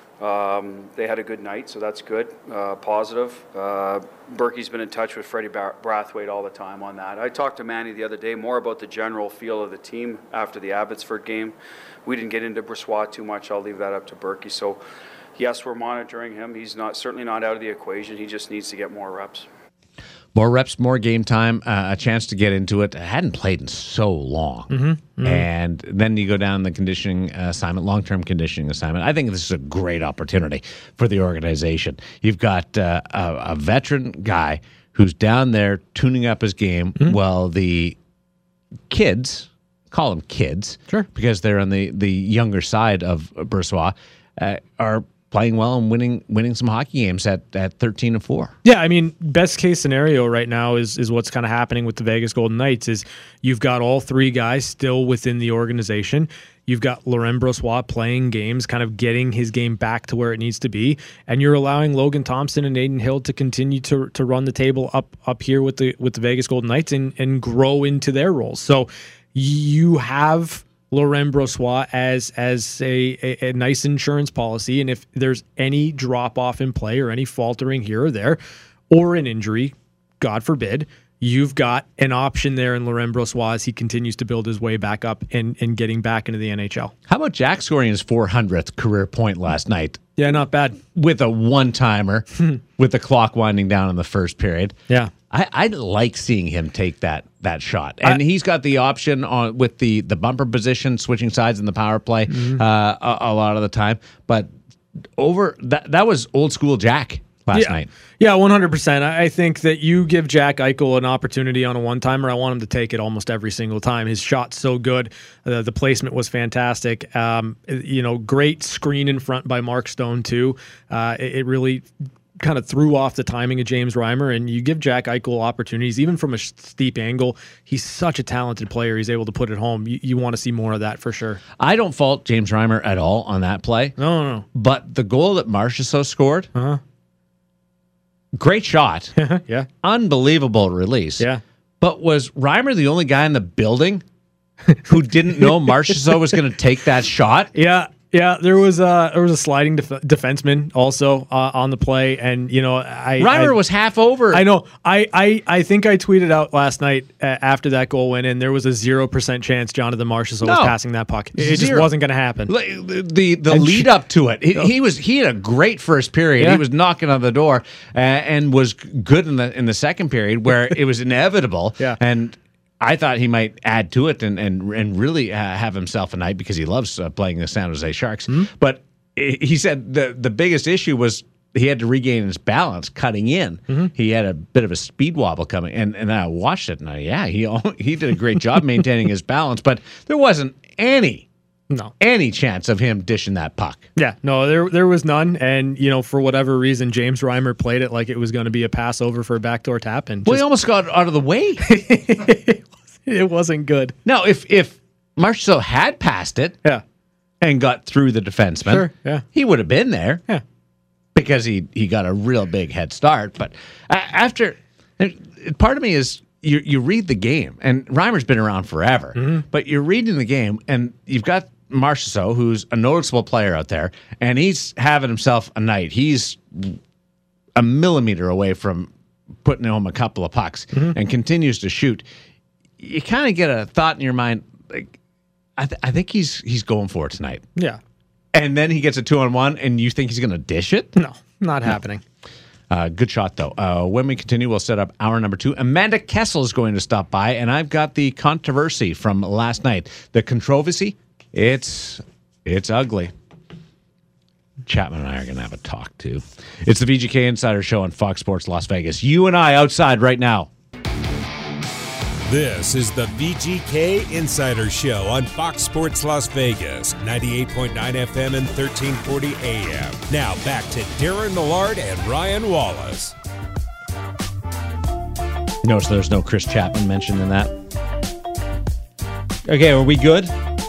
Um, they had a good night, so that's good, uh, positive. Uh, Berkey's been in touch with Freddie Bar- Brathwaite all the time on that. I talked to Manny the other day more about the general feel of the team after the Abbotsford game. We didn't get into Bressois too much. I'll leave that up to Berkey. So, yes, we're monitoring him. He's not certainly not out of the equation. He just needs to get more reps. More reps, more game time, uh, a chance to get into it. I hadn't played in so long. And then you go down the conditioning assignment, long term conditioning assignment. I think this is a great opportunity for the organization. You've got uh, a, a veteran guy who's down there tuning up his game while the kids call them kids Sure. because they're on the the younger side of Bursois, uh, are playing well and winning winning some hockey games at, at 13 and 4. Yeah, I mean, best case scenario right now is is what's kind of happening with the Vegas Golden Knights is you've got all three guys still within the organization. You've got Laurent Brossois playing games, kind of getting his game back to where it needs to be, and you're allowing Logan Thompson and Aiden Hill to continue to to run the table up up here with the with the Vegas Golden Knights and and grow into their roles. So you have Laurent Brossois as as a, a, a nice insurance policy. And if there's any drop off in play or any faltering here or there, or an injury, God forbid, you've got an option there in Laurent Brossois as he continues to build his way back up and, and getting back into the NHL. How about Jack scoring his 400th career point last night Yeah, not bad. with a one timer with the clock winding down in the first period? Yeah. I, I like seeing him take that that shot, and he's got the option on with the the bumper position, switching sides in the power play Mm-hmm. uh, a, a lot of the time. But over that that was old school Jack last yeah. night. Yeah, one hundred percent. I I think that you give Jack Eichel an opportunity on a one timer. I want him to take it almost every single time. His shot's so good. Uh, the placement was fantastic. Um, you know, great screen in front by Mark Stone too. Uh, it, it really kind of threw off the timing of James Reimer, and you give Jack Eichel opportunities even from a sh- steep angle. He's such a talented player. He's able to put it home. You, you want to see more of that for sure. I don't fault James Reimer at all on that play. No, no, no. But the goal that Marchessault scored, Uh-huh. great shot, Yeah, unbelievable release. yeah. But was Reimer the only guy in the building who didn't know Marchessault was going to take that shot? Yeah, Yeah, there was a there was a sliding def- defenseman also uh, on the play, and you know I Reimer I- was half over. I know. I, I I think I tweeted out last night uh, after that goal went in. There was a zero percent chance Jonathan Marchessault was No. passing that puck. It, it just Zero. wasn't going to happen. L- the the And lead she- Oh. up to it. He, he was he had a great first period. Yeah. He was knocking on the door uh, and was good in the in the second period where it was inevitable. Yeah. and. I thought he might add to it and and, and really uh, have himself a night because he loves uh, playing the San Jose Sharks. Hmm? But he he said the the biggest issue was he had to regain his balance cutting in. Mm-hmm. He had a bit of a speed wobble coming, and and I watched it and I, yeah, he al- he did a great job maintaining his balance, but there wasn't any No. any chance of him dishing that puck. Yeah. No. There there was none, and you know for whatever reason James Reimer played it like it was going to be a pass over for a backdoor tap, and Well, he just- almost got out of the way. it wasn't good. now, if if Marchessault had passed it Yeah. and got through the defenseman, Sure, yeah. he would have been there Yeah. because he he got a real big head start. But a- after, and part of me is. You, you read the game, and Reimer's been around forever, Mm-hmm. but you're reading the game, and you've got Marchessault, who's a noticeable player out there, and he's having himself a night. He's a millimeter away from putting home a couple of pucks Mm-hmm. and continues to shoot, you kind of get a thought in your mind like, I, th- I think he's he's going for it tonight. Yeah. And then he gets a two on one, and you think he's going to dish it? No. Not happening. Uh, good shot, though. Uh, when we continue, we'll set up hour number two. Amanda Kessel is going to stop by, and I've got the controversy from last night. The controversy, it's it's ugly. Chapman and I are going to have a talk too. It's the VGK Insider Show on Fox Sports Las Vegas. You and I outside right now. This is the VGK Insider Show on Fox Sports Las Vegas, 98.9 FM and 1340 AM. Now back to Darren Millard and Ryan Wallace. Notice there's no Chris Chapman mentioned in that. Okay, are we good?